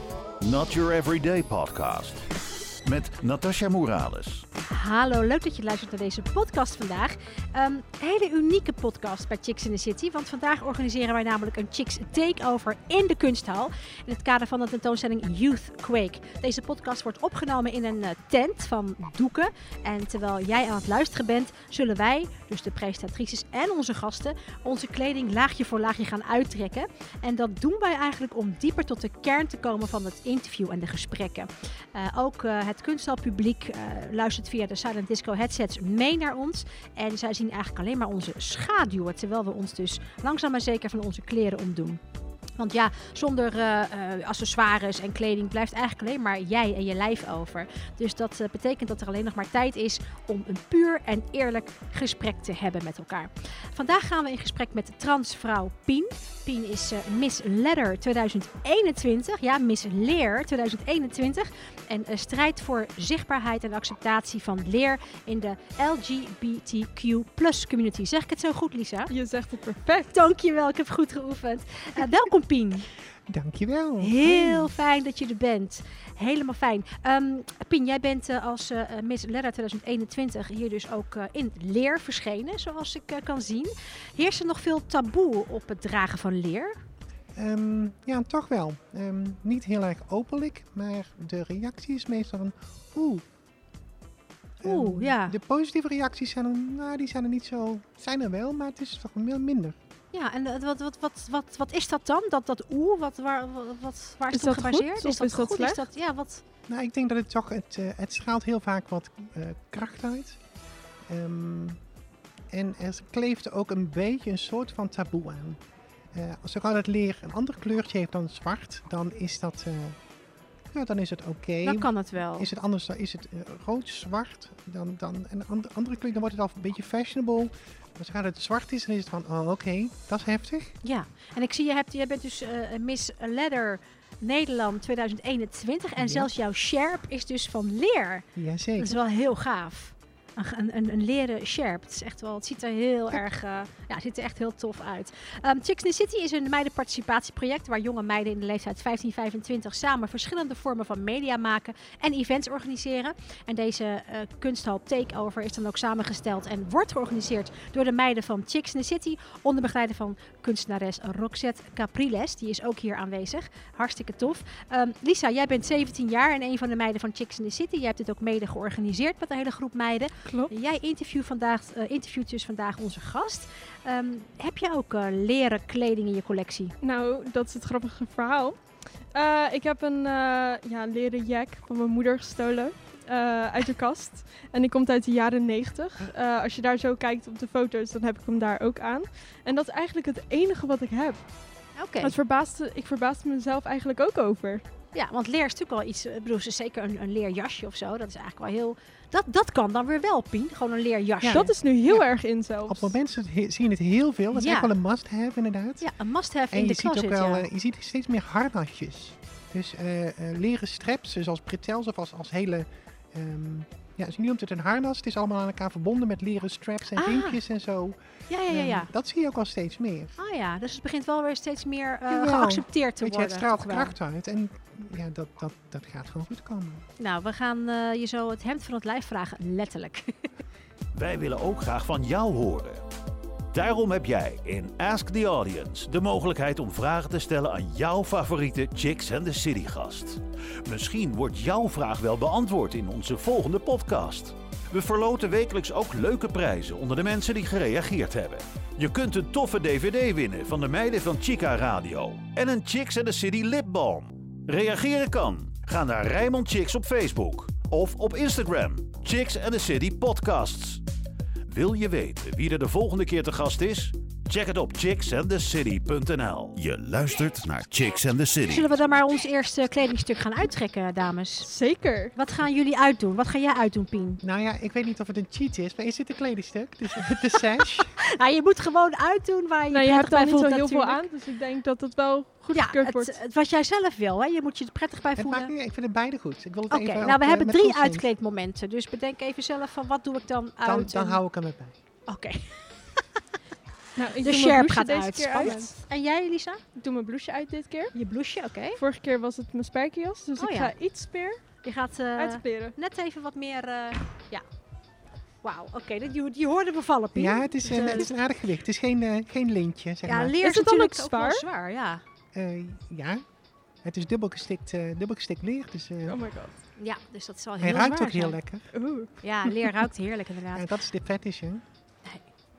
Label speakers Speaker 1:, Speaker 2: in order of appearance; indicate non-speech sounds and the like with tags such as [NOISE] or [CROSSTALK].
Speaker 1: Not your everyday podcast. Met Natasha Morales.
Speaker 2: Hallo, leuk dat je luistert naar deze podcast vandaag. Ehm hele unieke podcast bij Chicks in the City. Want vandaag organiseren wij namelijk een Chicks Takeover in de kunsthal. In het kader van de tentoonstelling Youth Quake. Deze podcast wordt opgenomen in een eh, tent van doeken. En terwijl jij aan het luisteren bent, zullen wij, dus de presentatrices en onze gasten, onze kleding laagje voor laagje gaan uittrekken. En dat doen wij eigenlijk om dieper tot de kern te komen van het interview en de gesprekken. Eh, ook eh, het kunsthaalpubliek eh, luistert via de Silent Disco headsets mee naar ons. En zij zien eigenlijk alleen maar onze schaduwen, terwijl we ons dus langzaam maar zeker van onze kleren omdoen. Want ja, zonder eh, eh, accessoires en kleding blijft eigenlijk alleen maar jij en je lijf over. Dus dat eh, betekent dat er alleen nog maar tijd is om een puur en eerlijk gesprek te hebben met elkaar. Vandaag gaan we in gesprek met transvrouw Pien. Pien is eh, Miss Letter 2021, ja, Miss Leer 2021. En eh, strijdt voor zichtbaarheid en acceptatie van leer in de LGBTQ community. Zeg ik het zo goed, Lisa?
Speaker 3: Je zegt het perfect.
Speaker 2: Dankjewel, ik heb goed geoefend. Eh, welkom Pien.
Speaker 3: Dankjewel.
Speaker 2: Heel fijn dat je er bent. Helemaal fijn. Ehm, Pien, jij bent eh, als eh, Miss Lera 2021 hier dus ook eh, in leer verschenen, zoals ik eh, kan zien. Heerst er nog veel taboe op het dragen van leer?
Speaker 3: Ehm, ja, toch wel. Ehm, niet heel erg openlijk, maar de reactie is meestal van oeh. Ehm,
Speaker 2: Oeh, ja.
Speaker 3: De positieve reacties zijn er, nou, die zijn er niet zo. Zijn er wel, maar het is toch veel minder.
Speaker 2: Ja, en eh, wat, wat, wat, wat, wat is dat dan? Dat, dat oeh, wat, waar, wat- wat, waar is,
Speaker 4: Is
Speaker 2: het op
Speaker 4: dat
Speaker 2: gebaseerd?
Speaker 4: goed of is dat
Speaker 2: Is
Speaker 4: slecht?
Speaker 2: dat, ja, wat,
Speaker 3: Nou, ik denk dat het toch, het, eh, het straalt heel vaak wat eh, kracht uit. Ehm, en er kleeft ook een beetje een soort van taboe aan. Eh als ook al het leer een ander kleurtje heeft dan zwart, dan is dat, eh, ja, dan is het oké.
Speaker 4: Dan kan het wel.
Speaker 3: Is het anders dan is het eh, rood, zwart, dan, dan en andere, andere kleur, dan wordt het al een beetje fashionable. Maar zodra het zwart is, dan is het van, oh oké, dat is heftig.
Speaker 2: ja. En ik zie, je hebt, jij bent dus eh, Miss Leather Nederland 2021. En
Speaker 3: Ja.
Speaker 2: zelfs jouw sjerp is dus van leer. Dat
Speaker 3: Jazeker.
Speaker 2: is wel heel gaaf. Een, ge- een, een, een leren sjerp. Het, is echt wel, het ziet er heel erg, eh, ja, het ziet er echt heel tof uit. Ehm Chicks in the City is een meidenparticipatieproject waar jonge meiden in de leeftijd 15-25 samen verschillende vormen van media maken en events organiseren. En deze eh, kunsthal Takeover is dan ook samengesteld en wordt georganiseerd door de meiden van Chicks in the City onder begeleiding van kunstenares Roxette Capriles. Die is ook hier aanwezig. Hartstikke tof. Ehm, Lisa, jij bent 17 jaar en een van de meiden van Chicks in the City. Jij hebt dit ook mede georganiseerd met een hele groep meiden.
Speaker 4: Klopt.
Speaker 2: Jij interviewt, vandaag, eh, interviewt dus vandaag onze gast. Ehm, heb je ook eh, leren kleding in je collectie?
Speaker 4: Nou, dat is het grappige verhaal. Eh, ik heb een eh, ja, leren jack van mijn moeder gestolen. eh, uit de kast. En die komt uit de jaren 90. Eh, als je daar zo kijkt op de foto's, dan heb ik hem daar ook aan. En dat is eigenlijk het enige wat ik heb.
Speaker 2: Oké.
Speaker 4: Het verbaasde, ik verbaasde mezelf eigenlijk ook over.
Speaker 2: Ja, want leer is natuurlijk wel iets. eh, Ik bedoel, ze is zeker een, een leerjasje of zo. Dat is eigenlijk wel heel. Dat, dat kan dan weer wel, Pien. Gewoon een leerjasje.
Speaker 4: Dat is nu heel
Speaker 3: Ja.
Speaker 4: erg in
Speaker 3: Op
Speaker 4: zelfs.
Speaker 3: het moment zit- he- zie je het heel veel. Dat is
Speaker 2: Ja.
Speaker 3: echt wel een must-have inderdaad.
Speaker 2: Ja, een must-have
Speaker 3: en
Speaker 2: in
Speaker 3: je
Speaker 2: de
Speaker 3: ziet
Speaker 2: klas.
Speaker 3: ook wel, eh, je ziet steeds meer harnasjes. Dus eh, eh, leren straps, zoals bretels of als, als hele... ehm, ja, dus nu noemt het een harnas. Het is allemaal aan elkaar verbonden met leren straps en
Speaker 2: Ah.
Speaker 3: vinkjes en zo.
Speaker 2: ja, ja, ja.
Speaker 3: Ehm,
Speaker 2: ja.
Speaker 3: dat zie je ook al steeds meer.
Speaker 2: Ah ja, dus het begint wel weer steeds meer eh,
Speaker 3: Jawel.
Speaker 2: geaccepteerd te
Speaker 3: Weet je,
Speaker 2: worden.
Speaker 3: het straalt
Speaker 2: toch wel?
Speaker 3: kracht uit. En ja, dat, dat, dat gaat gewoon goed komen.
Speaker 2: Nou, we gaan eh, je zo het hemd van het lijf vragen, letterlijk.
Speaker 1: Wij willen ook graag van jou horen. Daarom heb jij in Ask the Audience de mogelijkheid om vragen te stellen aan jouw favoriete Chicks and the City gast. Misschien wordt jouw vraag wel beantwoord in onze volgende podcast. We verloten wekelijks ook leuke prijzen onder de mensen die gereageerd hebben. Je kunt een toffe DVD winnen van de meiden van Chica Radio en een Chicks and the City lipbalm. Reageren kan. Ga naar Rijmond Chicks op Facebook of op Instagram. Chicks and the City Podcasts. Wil je weten wie er de volgende keer te gast is? Check het op chicksandthecity.nl. Je luistert naar Chicks and the City.
Speaker 2: Zullen we dan maar ons eerste kledingstuk gaan uittrekken, dames?
Speaker 4: Zeker.
Speaker 2: Wat gaan jullie uitdoen? Wat ga jij uitdoen, Pien?
Speaker 3: Nou ja, ik weet niet of het een cheat is, maar is dit een kledingstuk? Dus [LAUGHS] de
Speaker 2: [LAUGHS]
Speaker 3: sash?
Speaker 2: Nou, je moet gewoon uitdoen waar je
Speaker 4: Nou, je hebt
Speaker 2: prettig
Speaker 4: daar
Speaker 2: bij
Speaker 4: niet zo
Speaker 2: voelt
Speaker 4: heel veel
Speaker 2: natuurlijk.
Speaker 4: aan, dus ik denk dat het wel goed
Speaker 2: Ja,
Speaker 4: gekeurd
Speaker 2: het, eh,
Speaker 4: wordt.
Speaker 2: het- wat jij zelf wil, hè? je moet je er prettig bij
Speaker 3: Het
Speaker 2: voelen.
Speaker 3: maakt niet, ik vind het beide goed. Ik wil het
Speaker 2: Oké,
Speaker 3: even
Speaker 2: nou
Speaker 3: ook,
Speaker 2: we
Speaker 3: eh,
Speaker 2: hebben
Speaker 3: met
Speaker 2: drie
Speaker 3: consent.
Speaker 2: uitkleedmomenten. Dus bedenk even zelf van wat doe ik dan uit.
Speaker 3: Dan, dan
Speaker 2: en-
Speaker 3: hou ik hem erbij.
Speaker 2: Oké.
Speaker 4: Nou, ik
Speaker 2: De
Speaker 4: doe
Speaker 2: sjerp
Speaker 4: mijn
Speaker 2: gaat
Speaker 4: blouseje deze
Speaker 2: uit.
Speaker 4: keer
Speaker 2: Spannend.
Speaker 4: uit.
Speaker 2: En jij, Lisa?
Speaker 4: Ik doe mijn blouseje uit dit keer.
Speaker 2: Je blouseje, oké.
Speaker 4: Vorige keer was het mijn spijkerjas, dus
Speaker 2: Oh
Speaker 4: ik
Speaker 2: ja.
Speaker 4: ga iets meer
Speaker 2: Je gaat eh,
Speaker 4: uitkleren.
Speaker 2: net even wat meer... eh, ja. Wauw, oké. dat je, je hoorde me vallen, Pien.
Speaker 3: Ja, het is, eh,
Speaker 2: Dus, eh,
Speaker 3: het is een aardig gewicht. Het is geen, eh, geen lintje, zeg
Speaker 2: ja,
Speaker 3: maar.
Speaker 2: leer
Speaker 4: Is
Speaker 2: is
Speaker 4: het dan
Speaker 2: natuurlijk
Speaker 4: ook
Speaker 2: ook wel zwaar, ja.
Speaker 3: Eh, ja, het is dubbel gestikt, eh, dubbel gestikt leer. Dus, eh,
Speaker 4: Oh my god.
Speaker 2: Ja, dus dat is wel heel
Speaker 3: hij ruikt
Speaker 2: zwaar
Speaker 3: ook heel
Speaker 2: zijn.
Speaker 3: lekker.
Speaker 4: Oeh.
Speaker 2: Ja, leer ruikt heerlijk inderdaad.
Speaker 3: Ja, dat is de fetish, hè?